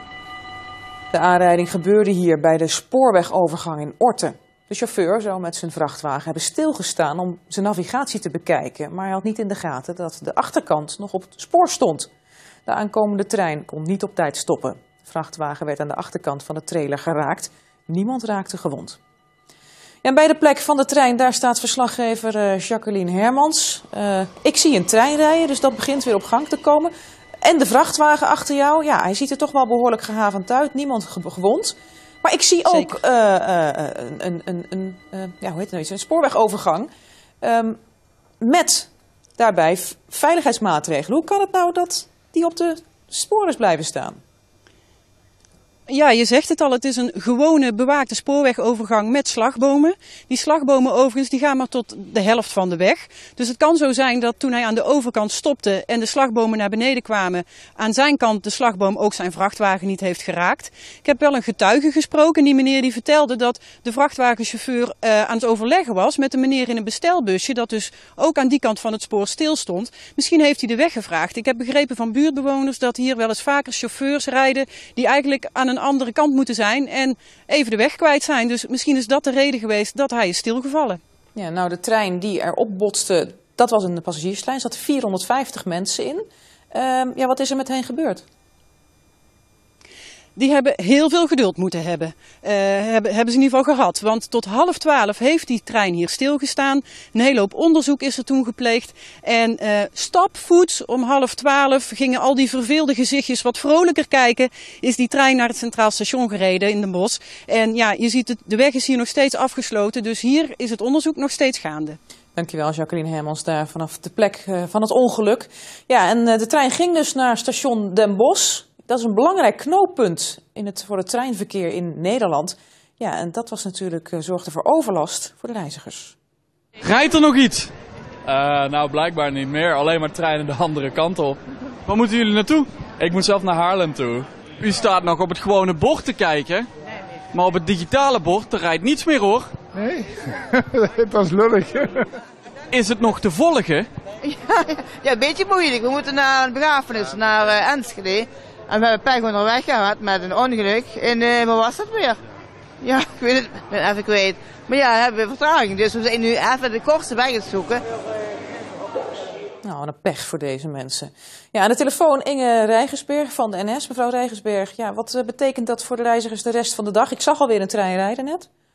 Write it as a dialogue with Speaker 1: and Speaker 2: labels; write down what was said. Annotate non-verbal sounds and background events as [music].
Speaker 1: De aanrijding gebeurde hier bij de spoorwegovergang in Orten. De chauffeur zou met zijn vrachtwagen hebben stilgestaan om zijn navigatie te bekijken, maar hij had niet in de gaten dat de achterkant nog op het spoor stond. De aankomende trein kon niet op tijd stoppen. De vrachtwagen werd aan de achterkant van de trailer geraakt. Niemand raakte gewond. En bij de plek van de trein, daar staat verslaggever uh, Jacqueline Hermans. Uh, ik zie een trein rijden, dus dat begint weer op gang te komen. En de vrachtwagen achter jou, ja, hij ziet er toch wel behoorlijk gehavend uit. Niemand gewond. Maar ik zie ook uh, een, een, een, ja, hoe heet het nou, een spoorwegovergang. Um, met daarbij veiligheidsmaatregelen. Hoe kan het nou dat die op de sporen is blijven staan?
Speaker 2: Ja, je zegt het al, het is een gewone bewaakte spoorwegovergang met slagbomen. Die slagbomen overigens die gaan maar tot de helft van de weg. Dus het kan zo zijn dat toen hij aan de overkant stopte en de slagbomen naar beneden kwamen, aan zijn kant de slagboom ook zijn vrachtwagen niet heeft geraakt. Ik heb wel een getuige gesproken, die meneer die vertelde dat de vrachtwagenchauffeur uh, aan het overleggen was met een meneer in een bestelbusje, dat dus ook aan die kant van het spoor stil stond. Misschien heeft hij de weg gevraagd. Ik heb begrepen van buurtbewoners dat hier wel eens vaker chauffeurs rijden die eigenlijk aan een een andere kant moeten zijn en even de weg kwijt zijn. Dus misschien is dat de reden geweest dat hij is stilgevallen.
Speaker 1: Ja, nou de trein die erop botste, dat was een passagierstrein, er zaten 450 mensen in. Uh, ja, wat is er met hen gebeurd?
Speaker 2: Die hebben heel veel geduld moeten hebben. Uh, hebben, hebben ze in ieder geval gehad. Want tot half twaalf heeft die trein hier stilgestaan. Een hele hoop onderzoek is er toen gepleegd. En uh, stapvoets om half twaalf gingen al die verveelde gezichtjes wat vrolijker kijken. Is die trein naar het Centraal Station gereden in Den Bosch. En ja, je ziet de weg is hier nog steeds afgesloten. Dus hier is het onderzoek nog steeds gaande.
Speaker 1: Dankjewel, Jacqueline Hermans, daar vanaf de plek uh, van het ongeluk. Ja, en de trein ging dus naar station Den Bosch. Dat is een belangrijk knooppunt in het, voor het treinverkeer in Nederland. Ja, en dat was natuurlijk, uh, zorgde voor overlast voor de reizigers.
Speaker 3: Rijdt er nog iets?
Speaker 4: Uh, nou, blijkbaar niet meer. Alleen maar treinen de andere kant op.
Speaker 3: Waar moeten jullie naartoe?
Speaker 4: Ik moet zelf naar Haarlem toe.
Speaker 3: U staat nog op het gewone bord te kijken. Nee, nee. Maar op het digitale bord, er rijdt niets meer hoor.
Speaker 5: Nee, [laughs] dat is lullig.
Speaker 3: Is het nog te volgen?
Speaker 6: Ja, ja, een beetje moeilijk. We moeten naar een begrafenis, naar uh, Enschede. En we hebben pech onderweg gehad met een ongeluk. En uh, waar was dat weer? Ja, [laughs] ik weet het ben even kwijt. Maar ja, hebben we vertraging. Dus we zijn nu even de kortste weg te zoeken.
Speaker 1: Nou, wat een pech voor deze mensen. Ja, aan de telefoon Inge Rijgersberg van de NS. Mevrouw Rijgersberg, ja, wat uh, betekent dat voor de reizigers de rest van de dag? Ik zag alweer een trein rijden net.